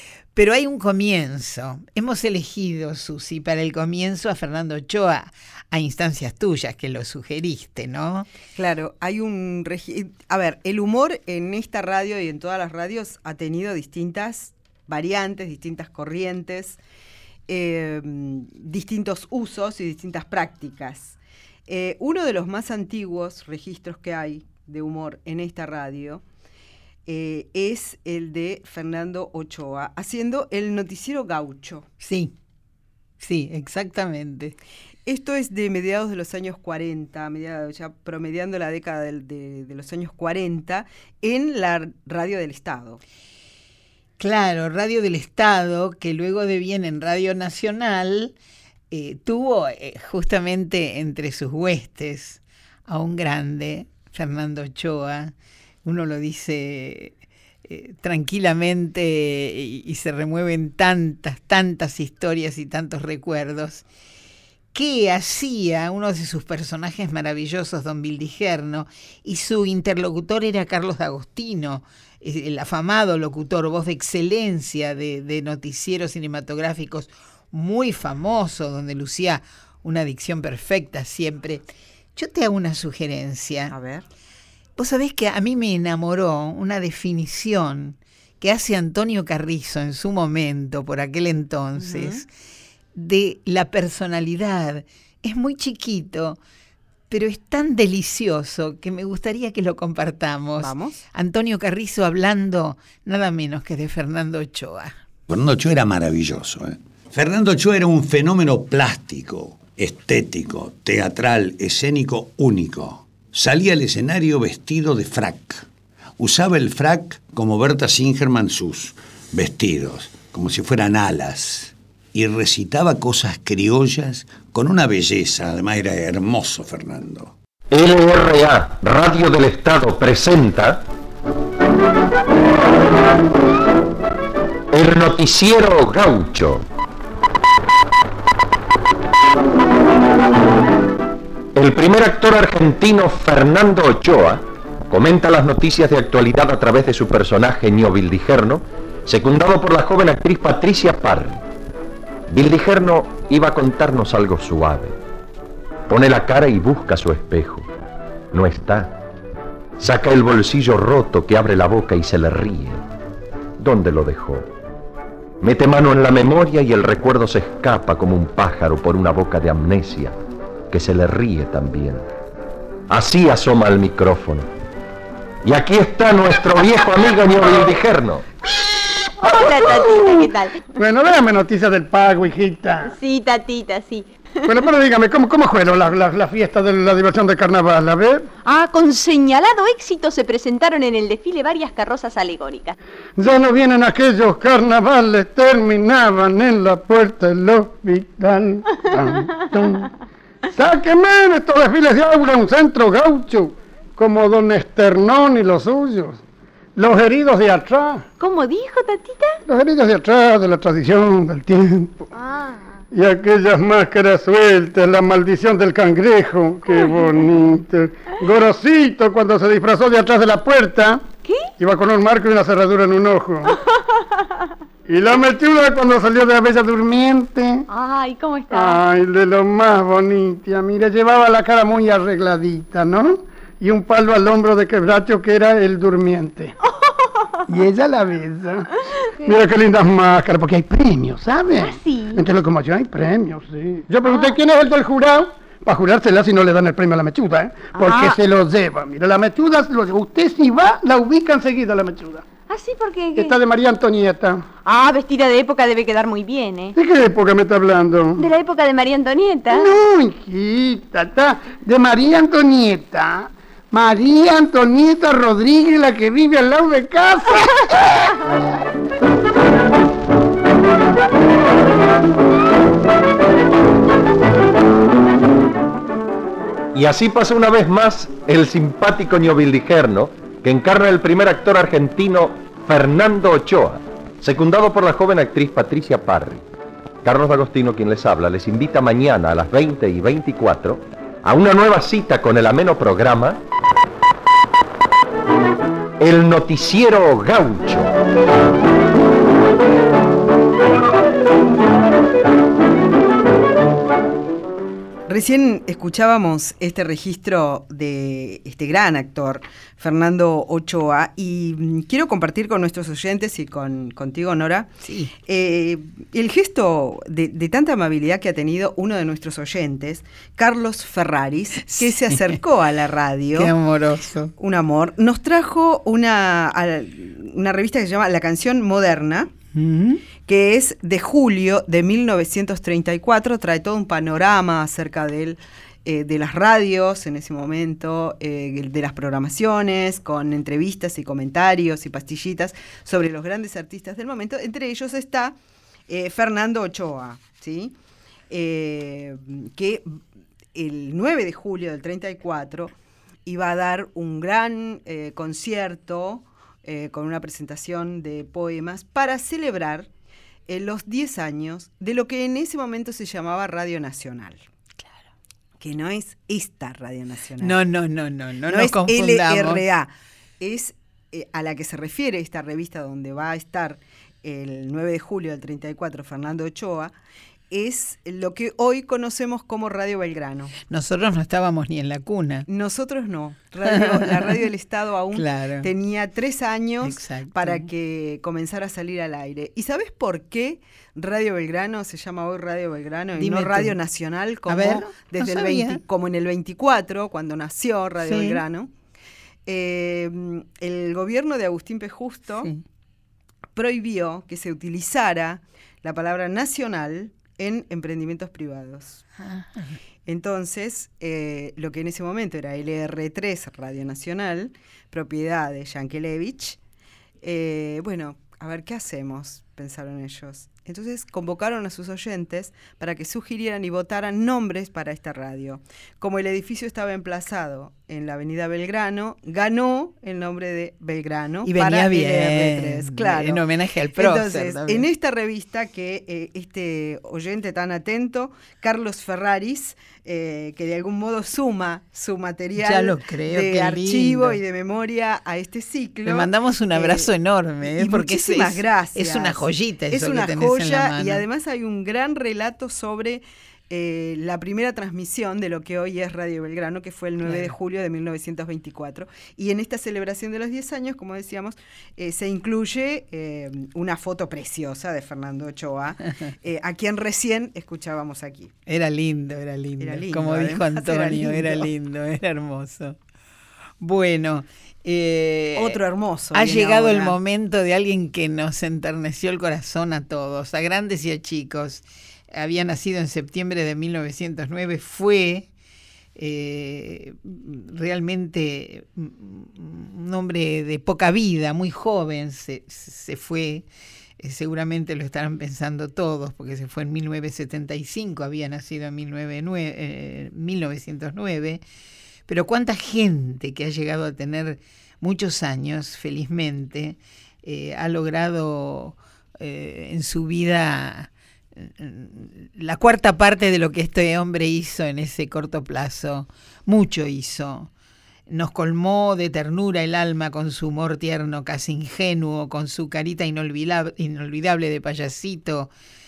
Pero hay un comienzo. Hemos elegido, Susi, para el comienzo a Fernando Ochoa, a instancias tuyas que lo sugeriste, ¿no? Claro, hay un... A ver, el humor en esta radio y en todas las radios ha tenido distintas variantes, distintas corrientes. Em, distintos usos y distintas prácticas. Eh, uno de los más antiguos registros que hay de humor en esta radio eh, es el de Fernando Ochoa, haciendo el noticiero gaucho. Sí, sí, exactamente. Esto es de mediados de los años 40, ya promediando la década de los años 40, en la radio del Estado. Claro, Radio del Estado, que luego de bien en Radio Nacional, eh, tuvo eh, justamente entre sus huestes a un grande, Fernando Ochoa, uno lo dice eh, tranquilamente y, y, se remueven tantas, tantas historias y tantos recuerdos, que hacía uno de sus personajes maravillosos, don Bildigerno, y su interlocutor era Carlos D'Agostino, el afamado locutor, voz de excelencia de, noticieros cinematográficos, muy famoso, donde lucía una dicción perfecta siempre. Yo te hago una sugerencia. A ver. Vos sabés que a mí me enamoró una definición que hace Antonio Carrizo en su momento, por aquel entonces, de la personalidad. Es muy chiquito, pero es tan delicioso que me gustaría que lo compartamos. Vamos. Antonio Carrizo hablando nada menos que de Fernando Ochoa. Fernando Ochoa era maravilloso. ¿eh? Fernando Ochoa era un fenómeno plástico, estético, teatral, escénico único. Salía al escenario vestido de frac. Usaba el frac como Berta Singerman sus vestidos, como si fueran alas y recitaba cosas criollas con una belleza, además era hermoso Fernando. LRA, Radio del Estado, presenta el noticiero gaucho. El primer actor argentino, Fernando Ochoa, comenta las noticias de actualidad a través de su personaje Nio Vildigerno, secundado por la joven actriz Patricia Parr. Bildigerno iba a contarnos algo suave. Pone la cara y busca su espejo. No está. Saca el bolsillo roto que abre la boca y se le ríe. ¿Dónde lo dejó? Mete mano en la memoria y el recuerdo se escapa como un pájaro por una boca de amnesia que se le ríe también. Así asoma al micrófono. Y aquí está nuestro viejo amigo Vildigerno. Hola, tatita, ¿qué tal? Bueno, déjame noticias del pago, hijita. Sí, tatita, sí. Bueno, pero dígame, ¿cómo, cómo fueron las la, la fiestas de la diversión de carnaval? A ver. Ah, con señalado éxito se presentaron en el desfile varias carrozas alegóricas. Ya no vienen aquellos carnavales, terminaban en la puerta del hospital. Tan, tan. Sáqueme de estos desfiles de aura un centro gaucho, como don Esternón y los suyos. Los heridos de atrás, ¿Cómo dijo, tatita? los heridos de atrás, de la tradición, del tiempo. Ah. Y aquellas máscaras sueltas, la maldición del cangrejo, qué bonito. Gorosito cuando se disfrazó de atrás de la puerta, ¿Qué? iba con un marco y una cerradura en un ojo. Y la mechuda cuando salió de la bella durmiente. Ay, ¿cómo está? Ay, de lo más bonita. Mira, llevaba la cara muy arregladita, ¿no? Y un palo al hombro de quebracho que era el durmiente. Y ella la besa. Mira qué lindas máscaras, porque hay premios, ¿sabes? sí? Entre locomoción hay premios, sí. Yo pregunté quién es el del jurado, para jurársela si no le dan el premio a la mechuda, ¿eh? Porque Ah. se lo lleva. Mira, la mechuda, usted si va, la ubica enseguida la mechuda. Ah, sí, porque... Está de María Antonieta. Ah, vestida de época debe quedar muy bien, ¿eh? ¿De qué época me está hablando? De la época de María Antonieta. No, hijita, está de María Antonieta. María Antonieta Rodríguez, la que vive al lado de casa. Y así pasa una vez más el simpático Vildigerno, que encarna el primer actor argentino Fernando Ochoa, secundado por la joven actriz Patricia Parry. Carlos D'Agostino, quien les habla, les invita mañana a las 20 y 24 a una nueva cita con el ameno programa El Noticiero Gaucho. Recién escuchábamos este registro de este gran actor, Fernando Ochoa, y mm, quiero compartir con nuestros oyentes y con contigo, Nora, Sí. eh, el gesto de, de tanta amabilidad que ha tenido uno de nuestros oyentes, Carlos Ferraris, que se acercó a la radio. Qué amoroso. Un amor. Nos trajo una, una revista que se llama La Canción Moderna, Que es de julio de 1934, trae todo un panorama acerca del, eh, de las radios en ese momento, eh, de las programaciones, con entrevistas y comentarios y pastillitas sobre los grandes artistas del momento. Entre ellos está eh, Fernando Ochoa, ¿sí? Que el 9 de julio del 34 iba a dar un gran concierto eh, con una presentación de poemas para celebrar eh, los 10 años de lo que en ese momento se llamaba Radio Nacional. Claro. Que no es esta Radio Nacional. No, no, no, no, no, No, nos es confundamos. LRA. Es eh, a la que se refiere esta revista donde va a estar el 9 de julio del 34 Fernando Ochoa. Es lo que hoy conocemos como Radio Belgrano. Nosotros no estábamos ni en la cuna. Nosotros no. Radio- la radio del Estado aún Claro. tenía tres años Exacto. para que comenzara a salir al aire. ¿Y sabes por qué Radio Belgrano se llama hoy Radio Belgrano y Dime no tú. Radio Nacional como, ver, no desde el sabía. 20 como en el 24, cuando nació Radio Sí. Belgrano? Eh, el gobierno de Agustín P. Justo Sí. prohibió que se utilizara la palabra nacional en emprendimientos privados. Entonces, eh, lo que en ese momento era LR3, Radio Nacional, propiedad de Yankelevich, eh, bueno, a ver, ¿qué hacemos? Pensaron ellos. Entonces convocaron a sus oyentes para que sugirieran y votaran nombres para esta radio. Como el edificio estaba emplazado en la avenida Belgrano, ganó el nombre de Belgrano Y venía para bien. LR3, claro. En homenaje al prócer Entonces, también. en esta revista que eh, este oyente tan atento, Carlos Ferraris, eh, que de algún modo suma su material Ya lo creo, de archivo lindo. y de memoria a este ciclo. Le mandamos un abrazo Eh, enorme, y porque es- muchísimas es, gracias. es una joyita Es eso una que tenés en la joya y además hay un gran relato sobre eh, la primera transmisión de lo que hoy es Radio Belgrano, que fue el 9 de julio de 1924. Y en esta celebración de los 10 años, como decíamos, eh, se incluye eh, una foto preciosa de Fernando Ochoa, a quien recién escuchábamos aquí. Era lindo, era lindo. Era lindo, Como dijo además, era Antonio, era lindo. lindo, era hermoso. Bueno. eh, Otro hermoso. Ha llegado el momento de alguien que nos enterneció el corazón a todos, a grandes y a chicos. Había nacido en septiembre de 1909, fue eh, realmente un hombre de poca vida, muy joven, se, se fue. Eh, seguramente lo estarán pensando todos, porque se fue en 1975, había nacido en 1909, eh, 1909. Pero cuánta gente que ha llegado a tener muchos años, felizmente, eh, ha logrado en su vida la cuarta parte de lo que este hombre hizo en ese corto plazo. Mucho hizo. Nos colmó de ternura el alma con su humor tierno, casi ingenuo, con su carita inolvidable, inolvidable de payasito,